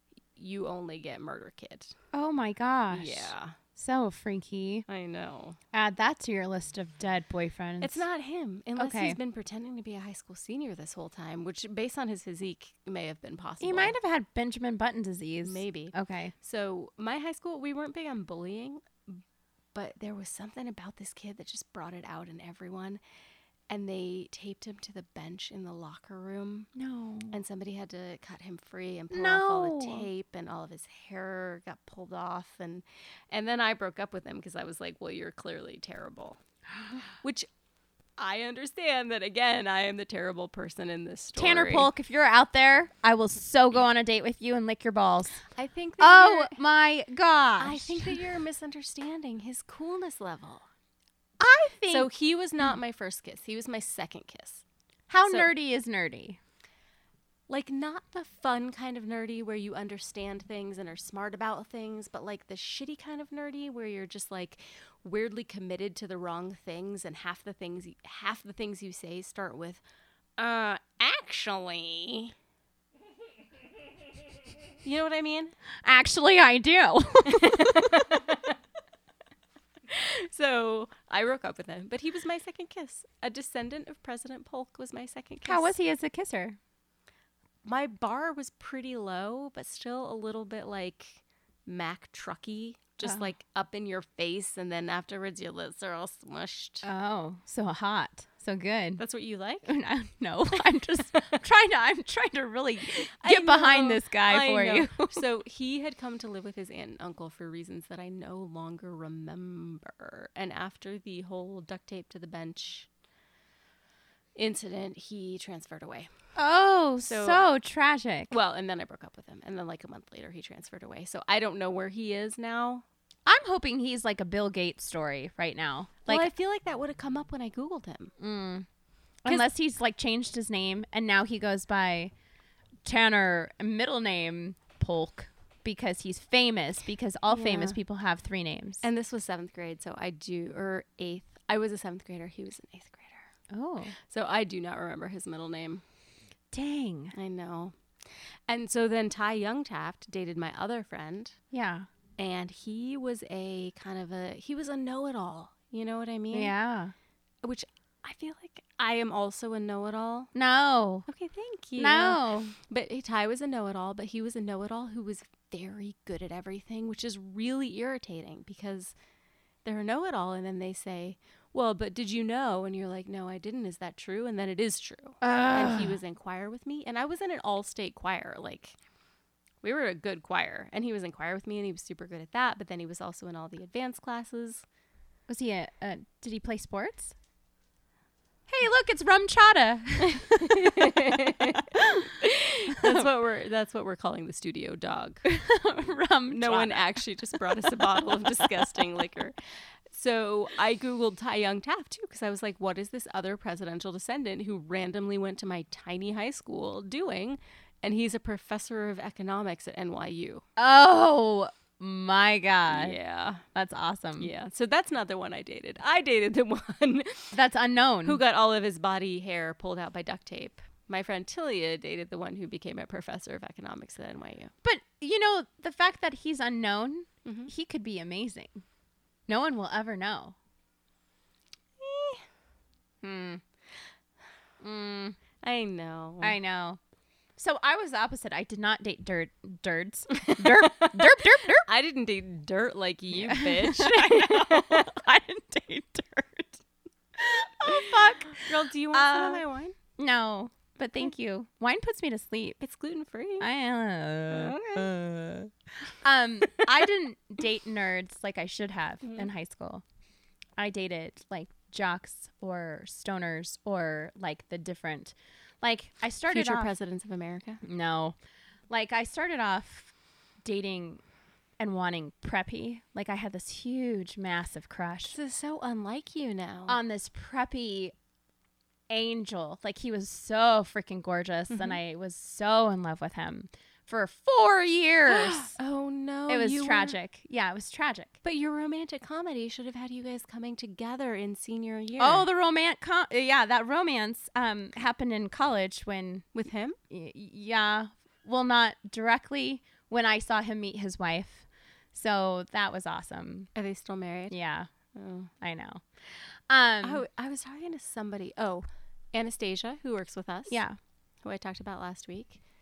you only get murder kid. Oh my gosh. Yeah, So freaky. I know. Add that to your list of dead boyfriends. It's not him unless Okay. he's been pretending to be a high school senior this whole time, which based on his physique may have been possible. He might have had Benjamin Button disease. Maybe. Okay. So my high school, we weren't big on bullying, but there was something about this kid that just brought it out in everyone. And they taped him to the bench in the locker room, No. and somebody had to cut him free and pull off all the No. tape, and all of his hair got pulled off, and and then I broke up with him because I was like, "Well, you're clearly terrible," which I understand that again, I am the terrible person in this story. Tanner Polk, if you're out there, I will so go on a date with you and lick your balls. I think. That Oh you're- my gosh. I think that you're misunderstanding his coolness level. I think Mm. So he was not my first kiss. He was my second kiss. how so- nerdy is nerdy? Like not the fun kind of nerdy where you understand things and are smart about things, but like the shitty kind of nerdy where you're just like weirdly committed to the wrong things and half the things half the things you say start with uh actually You know what I mean? Actually, I do. So I broke up with him, but he was my second kiss. A descendant of President Polk was my second kiss. How was he as a kisser? my bar was pretty low, but still a little bit like Mac Trucky, just Oh. like up in your face, and then afterwards your lips are all smushed. Oh, so hot, so good. That's what you like. No, I'm just trying to. I'm trying to really I get behind know, this guy I for know. you. so he had come to live with his aunt and uncle for reasons that I no longer remember. And after the whole duct tape to the bench incident, he transferred away. Oh, so, So- tragic. Well, and then I broke up with him, and then like a month later, he transferred away. So I don't know where he is now. I'm hoping he's like a Bill Gates story right now. Like, well, I feel like that would have come up when I googled him. mm, unless he's like changed his name and now he goes by Tanner middle name Polk because he's famous because all famous Yeah. people have three names. And this was seventh grade, so I do or eighth. I was a seventh grader. He was an eighth grader, oh, so I do not remember his middle name. dang. I know. And so then Ty Young Taft dated my other friend, Yeah. and he was a kind of a he was a know-it-all. You know what I mean? Yeah. Which I feel like I am also a know-it-all. No. Okay, thank you. No. But he- Ty was a know it all, but he was a know it all who was very good at everything, which is really irritating because they're a know it all and then they say, Well, but did you know? And you're like, No, I didn't. Is that true? And then it is true. And he was in choir with me, and I was in an all state choir. Like, we were a good choir, and he was in choir with me, and he was super good at that. But then he was also in all the advanced classes. Was he a, a did he play sports? Hey, look, it's Rum Chata. That's what we're that's what we're calling the studio dog. Rum no one actually just brought us a bottle of disgusting liquor. So I Googled Ty Young Taft too, because I was like, what is this other presidential descendant who randomly went to my tiny high school doing? And he's a professor of economics at NYU. Oh my god. yeah. That's awesome. Yeah. So that's not the one I dated. I dated the one That's unknown. who got all of his body hair pulled out by duct tape. My friend Tilia dated the one who became a professor of economics at NYU. but you know, the fact that he's unknown, he could be amazing. No one will ever know. Hmm. I know. I know. So I was the opposite. I did not date dirt dirds. Derp derp derp derp. I didn't date dirt like you, bitch. I didn't date dirt. oh fuck. Girl, do you want some of Uh, my wine? No, but thank you. Wine puts me to sleep. It's gluten free. I uh, uh. um I didn't date nerds like I should have in high school. I dated like jocks or stoners or like the different like I started Future off presidents of America. No. Like I started off dating and wanting preppy. Like I had this huge massive crush This is so unlike you now. on this preppy angel. Like he was so freaking gorgeous Mm-hmm. and I was so in love with him for 4 years. oh no, it was you were- tragic. Yeah, it was tragic. but your romantic comedy should have had you guys coming together in senior year. Oh, the romance. Com- yeah, that romance um, happened in college when, with him? y- yeah, well, not directly when I saw him meet his wife. So that was awesome. Are they still married? Yeah, Oh. I know. Um, Oh, I was talking to somebody. Oh, Anastasia, who works with us. yeah. Who I talked about last week.